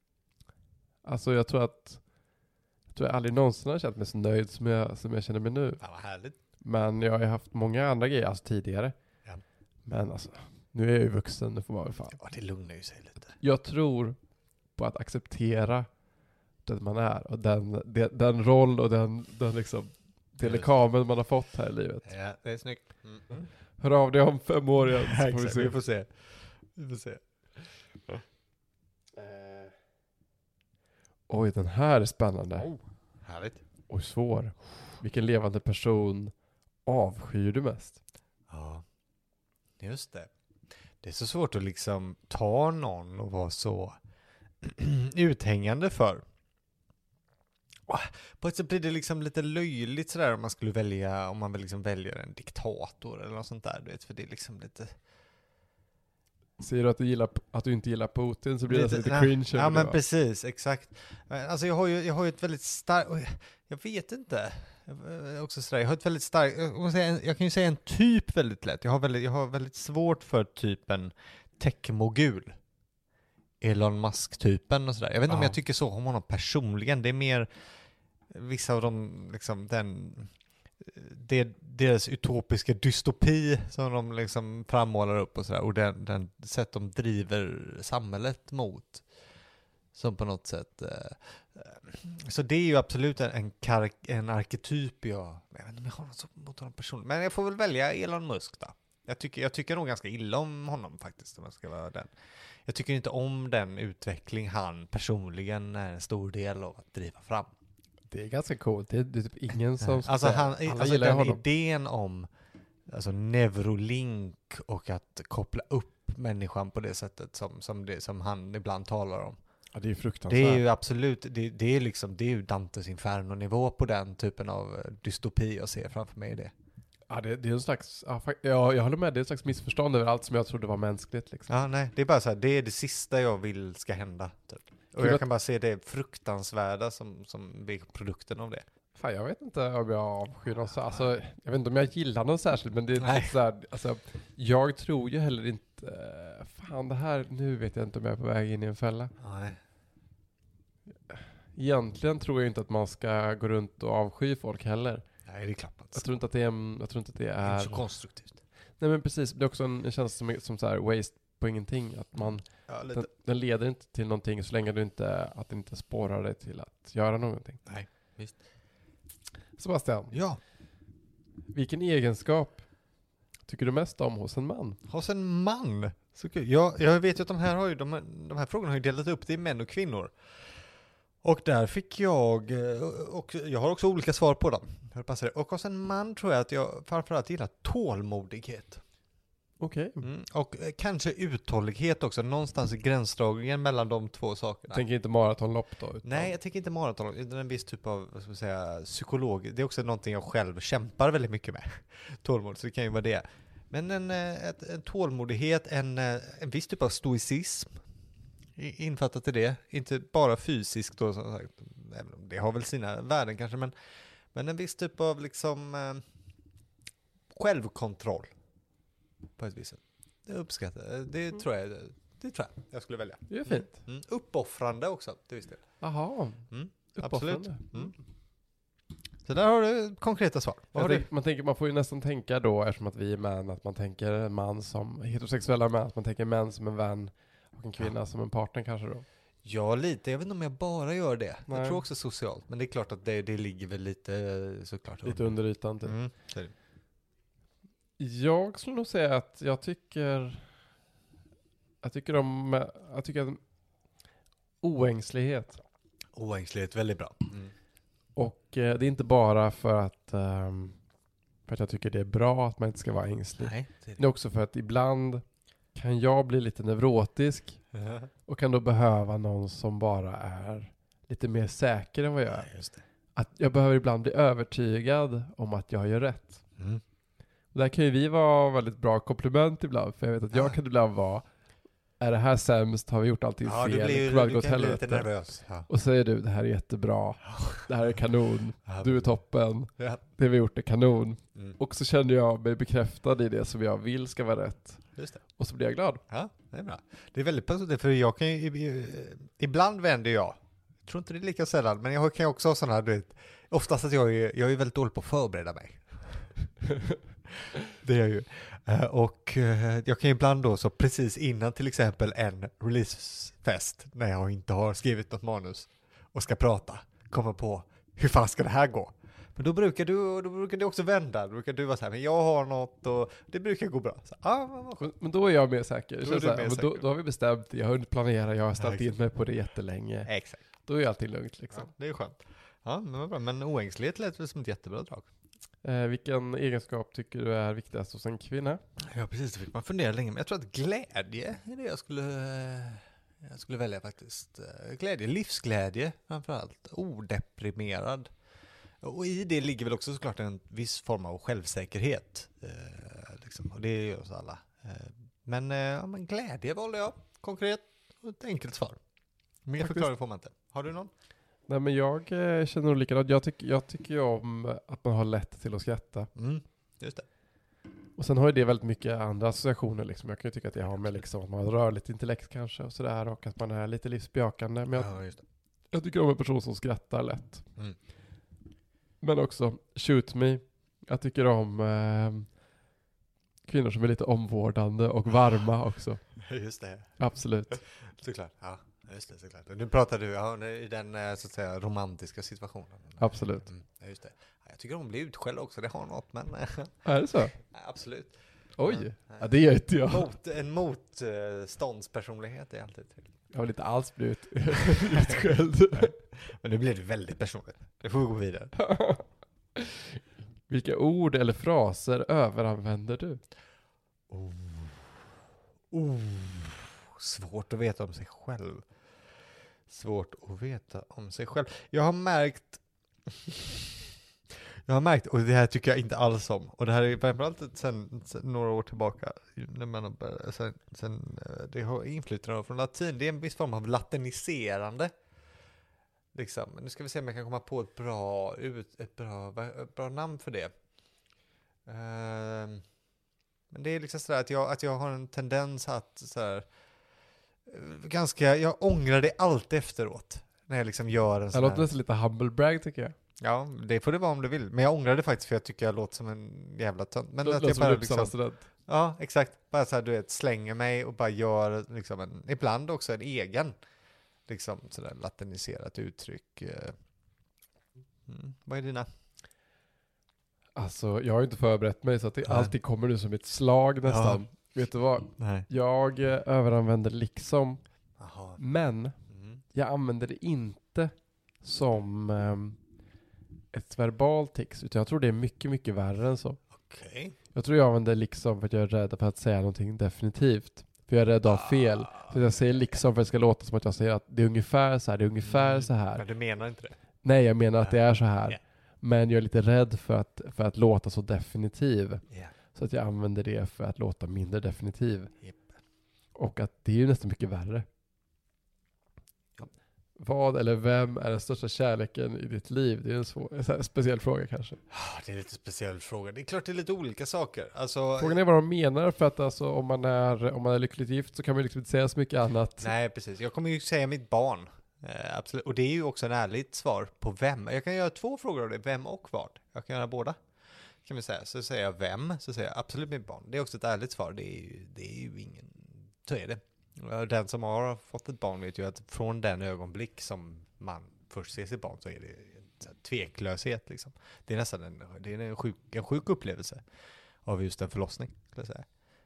alltså jag tror att, jag tror jag aldrig någonsin har känt mig så nöjd som jag, som jag känner mig nu. Ja, vad härligt. Men jag har ju haft många andra grejer alltså tidigare. Ja. Men alltså, nu är jag ju vuxen, nu får man väl fan. Ja, det lugnar ju sig lite. Jag tror på att acceptera den man är och den, de- den roll och den, den liksom telekamen man har fått här i livet. Ja, det är snyggt. Mm. Hör av dig om fem år igen så får vi Exakt, vi se. får se. Vi får se. Eh, Oj, den här är spännande oh, Härligt. och svår. Vilken levande person avskyr du mest? Ja, just det. Det är så svårt att liksom ta någon och vara så uthängande för. Och På ett sätt blir det liksom lite löjligt sådär om man skulle välja, om man väl liksom väljer en diktator eller något sånt där, du vet, för det är liksom lite... Säger du att du, gillar, att du inte gillar Putin så blir det alltså lite nej. cringe. Ja över men det, va? precis, exakt. Men Alltså jag har ju, jag har ju ett väldigt starkt, oj, jag vet inte. Jag är eh, Också sådär, jag har ett väldigt starkt, jag, måste säga en- jag kan ju säga en typ väldigt lätt. Jag har väldigt, jag har väldigt svårt för typen techmogul. Elon Musk-typen och sådär. Jag vet inte om Ja. jag tycker så om honom personligen. Det är mer vissa av de, liksom den, eh, det, deras utopiska dystopi som de liksom frammålar upp och sådär. Och den, den sätt de driver samhället mot. Som på något sätt... eh, eh, Så det är ju absolut en, en, kar- en arketyp jag... Jag vet inte om jag har något så- mot honom personligen. Men jag får väl välja Elon Musk då. Jag tycker, jag tycker nog ganska illa om honom faktiskt, om jag ska vara den. Jag tycker inte om den utveckling han personligen är en stor del av att driva fram. Det är ganska coolt. Det är, det är typ ingen som... Alltså, han, alla alltså gillar ju den honom. idén om alltså, neurolink och att koppla upp människan på det sättet som, som, det, som han ibland talar om. Ja, det är ju Det fruktansvärt. är ju absolut, det, det är liksom, det är ju Dantes Inferno-nivå på den typen av eh, dystopi jag ser framför mig i det. Ja, det, det är en slags... Ja, fa- ja, jag håller med. Det är en slags missförstånd över allt som jag trodde var mänskligt. Liksom. Ja, nej, det är bara så här, det är det sista jag vill ska hända. Typ. Och Kul jag att- kan bara se det fruktansvärda som, som blir produkten av det. Fan, jag vet inte om jag avskyr någon så, alltså, Jag vet inte om jag gillar någon särskilt, men det är Nej. lite så här, alltså, Jag tror ju heller inte... eh, Fan, det här... Nu vet jag inte om jag är på väg in i en fälla. Nej. Egentligen tror jag inte att man ska gå runt och avsky folk heller. Nej, det är klart man Jag inte tror inte att det är... en- Jag tror inte att det Det är är inte så konstruktivt. nej, men precis. Det är också en, en känsla som, är- som så här waste på ingenting. Att man, Ja, lite. den, den leder inte till någonting så länge du inte, att det inte sporrar dig till att göra någonting. Nej, visst. Sebastian, Ja, vilken egenskap tycker du mest om hos en man? hos en man. Så kul. Jag, jag vet ju att de här, har ju, de, här- de här frågorna har ju delat upp det i män och kvinnor. Och där fick jag, eh, och jag har också olika svar på dem. Hur passar det? Och hos en man tror jag att jag framförallt gillar tålmodighet. Okej. Mm. Och eh, kanske uthållighet också, någonstans i gränsdragningen mellan de två sakerna. Tänker inte maratonlopp då? Utan, Nej, jag tänker inte maraton, utan en viss typ av vad ska man säga, psykolog. Det är också någonting jag själv kämpar väldigt mycket med. Tålamod, så det kan ju vara det. Men en, eh, ett, en tålmodighet, en, eh, en viss typ av stoicism i- infattat i det. Inte bara fysiskt då, som sagt. Även om det har väl sina värden kanske, men, men en viss typ av liksom eh, självkontroll på ett visst sätt. Det uppskattar jag. Det tror jag, det tror jag jag skulle välja. Det är fint. Mm. Uppoffrande också, till viss del. Jaha. Mm, Uppoffrande. Mm. absolut. Så där har du konkreta svar. Vad har Jag du? tänk, man, tänker, man får ju nästan tänka då, eftersom att vi är män, att man tänker en man som heterosexuella män, att man tänker män som en vän och en kvinna som en partner kanske då. Ja, lite. Jag vet inte om jag bara gör det. Jag Nej. tror också socialt. Men det är klart att det, det ligger väl lite eh, såklart Lite under ytan typ. Mm. så är det. Jag skulle nog säga att jag tycker... Jag tycker om... Jag tycker att oängslighet. Oängslighet, väldigt bra. Mm. Och eh, det är inte bara för att, ehm, för att jag tycker det är bra att man inte ska vara ängslig. Nej, det är Det är också för att ibland kan jag bli lite neurotisk det. och kan då behöva någon som bara är lite mer säker än vad jag Ja, är. just det. Att jag behöver ibland bli övertygad om att jag gör rätt. Mm. Och Där kan ju vi vara väldigt bra komplement ibland, för jag vet att Ja. jag kan ibland vara Är det här sämst? Har vi gjort allting Ja, fel? du blir ju Kommer allt gå du åt kan bli lite helvete? nervös. Ja. Och säger du, det här är jättebra, det här är kanon, Ja. du är toppen, Ja. det vi har gjort är kanon. Mm. Och så känner jag mig bekräftad i det som jag vill ska vara rätt. Just det. Och så blir jag glad. Ja, det är bra. Det är väldigt positivt, för jag kan ju, i- i- ibland vänder jag. Jag tror inte det är lika sällan, men jag kan ju också ha sådana här, du vet, oftast att jag är, jag är väldigt dålig på att förbereda mig. det är jag ju. Eh, Och eh, jag kan ju ibland då, så precis innan till exempel en releasefest, när jag inte har skrivit något manus och ska prata, komma på hur fan ska det här gå? Men då brukar du, då brukar du också vända, då brukar du vara så här, men jag har något och det brukar gå bra. Så, ah, vad skönt. Men, men då är jag mer säker. Då Då, är känns du så här, mer men då, säker. då har vi bestämt, jag har hunnit planera, jag har ställt in exakt. mig på det jättelänge. Exakt. Då är allting lugnt liksom. Ja, det är skönt. Ja, men vad bra. Men oängslighet lät väl som ett jättebra drag. Eh, vilken egenskap tycker du är viktigast hos en kvinna? Ja, precis. Det fick man fundera länge. Men jag tror att glädje är det jag skulle, eh, jag skulle välja faktiskt. Eh, Glädje, livsglädje framför allt. Odeprimerad. Och i det ligger väl också såklart en viss form av självsäkerhet. Eh, liksom. Och det är ju oss alla. Eh, men, eh, ja, men glädje valde jag. Konkret och ett enkelt svar. Mer Faktiskt. förklaring får man inte. Har du någon? Nej men jag eh, känner nog likadant. Jag, tyck, jag tycker ju om att man har lätt till att skratta. Mm, just det. Och sen har ju det väldigt mycket andra associationer liksom. Jag kan ju tycka att jag har med liksom att man har ett rörligt intellekt kanske och sådär och att man är lite livsbejakande. Men jag, Ja, just det. jag tycker om en person som skrattar lätt. Mm. Men också, shoot me. Jag tycker om eh, kvinnor som är lite omvårdande och varma också. Just det. Absolut. Såklart. Ja, Ja, Just det, såklart. Och Nu pratar du ja, nu i den eh, så att säga romantiska situationen. Absolut. Mm, ja, just det. Ja, Jag tycker om blir utskälld också, det har något, men eh, Är det så? absolut. Oj! Ja, det gör inte jag. Mot, en motståndspersonlighet är alltid trevligt. Jag har inte alls blivit utskälld. Men nu blev det väldigt personligt. Nu får vi gå vidare. Vilka ord eller fraser överanvänder du? Oh, svårt att veta om sig själv. Svårt att veta om sig själv. Jag har märkt... Jag har märkt, och det här tycker jag inte alls om, och det här är framförallt sen, sen några år tillbaka, när man har, börjat- sen, sen, eh, det har inflytande från latin, det är en viss form av latiniserande. Liksom. Nu ska vi se om jag kan komma på ett bra, ut, ett bra, ett bra namn för det. Ehm, men det är liksom sådär att jag, att jag har en tendens att sådär, eh, ganska, jag ångrar det alltid efteråt. När jag liksom gör en Det sån låter här... nästan lite humble brag tycker jag. Ja, det får det vara om du vill. Men jag ångrar det faktiskt för jag tycker jag låter som en jävla tönt. Men Lå- att låter jag som alltså. bara en Uppsala liksom, student. ja exakt, bara så här, du vet, slänger mig och bara gör liksom en, ibland också en egen, liksom sådär latiniserat uttryck. eh. Mm, vad är dina? Alltså, jag har ju inte förberett mig så att det Nej. alltid kommer nu som ett slag nästan. Vet du vad? Nej. Jag eh, överanvänder liksom, Jaha. men Mm. jag använder det inte som ehm, ett verbalt tics, utan jag tror det är mycket, mycket värre än så. Okej. Jag tror jag använder liksom för att jag är rädd för att säga någonting definitivt. För jag är rädd att ha fel. Så jag säger liksom för att det ska låta som att jag säger att det är ungefär så här, det är ungefär Mm. så här. Men du menar inte det? Nej, jag menar att det är så här. Ja. Men jag är lite rädd för att, för att låta så definitiv. Ja. Så att jag använder det för att låta mindre definitiv. Japp. Och att det är ju nästan mycket värre. Ja. Vad eller vem är den största kärleken i ditt liv? Det är en, svår, en så här speciell fråga kanske. Ah, Det är lite speciell fråga. Det är klart det är lite olika saker. Alltså, Frågan är vad de menar för att alltså, om, man är, om man är lyckligt gift så kan man ju liksom inte säga så mycket annat. Nej, precis. Jag kommer ju säga mitt barn. Eh, absolut. Och det är ju också en ärligt svar på vem. Jag kan göra två frågor av det, vem och vad. Jag kan göra båda. Kan vi säga. Så säger jag vem, så säger jag absolut mitt barn. Det är också ett ärligt svar. Det är ju, det är ju ingen... Så är det. Eh, Den som har fått ett barn vet ju att från den ögonblick som man först ser sitt barn så är det en sån här tveklöshet liksom. Det är nästan en, det är en, sjuk, en sjuk upplevelse av just en förlossning. Skulle jag säga.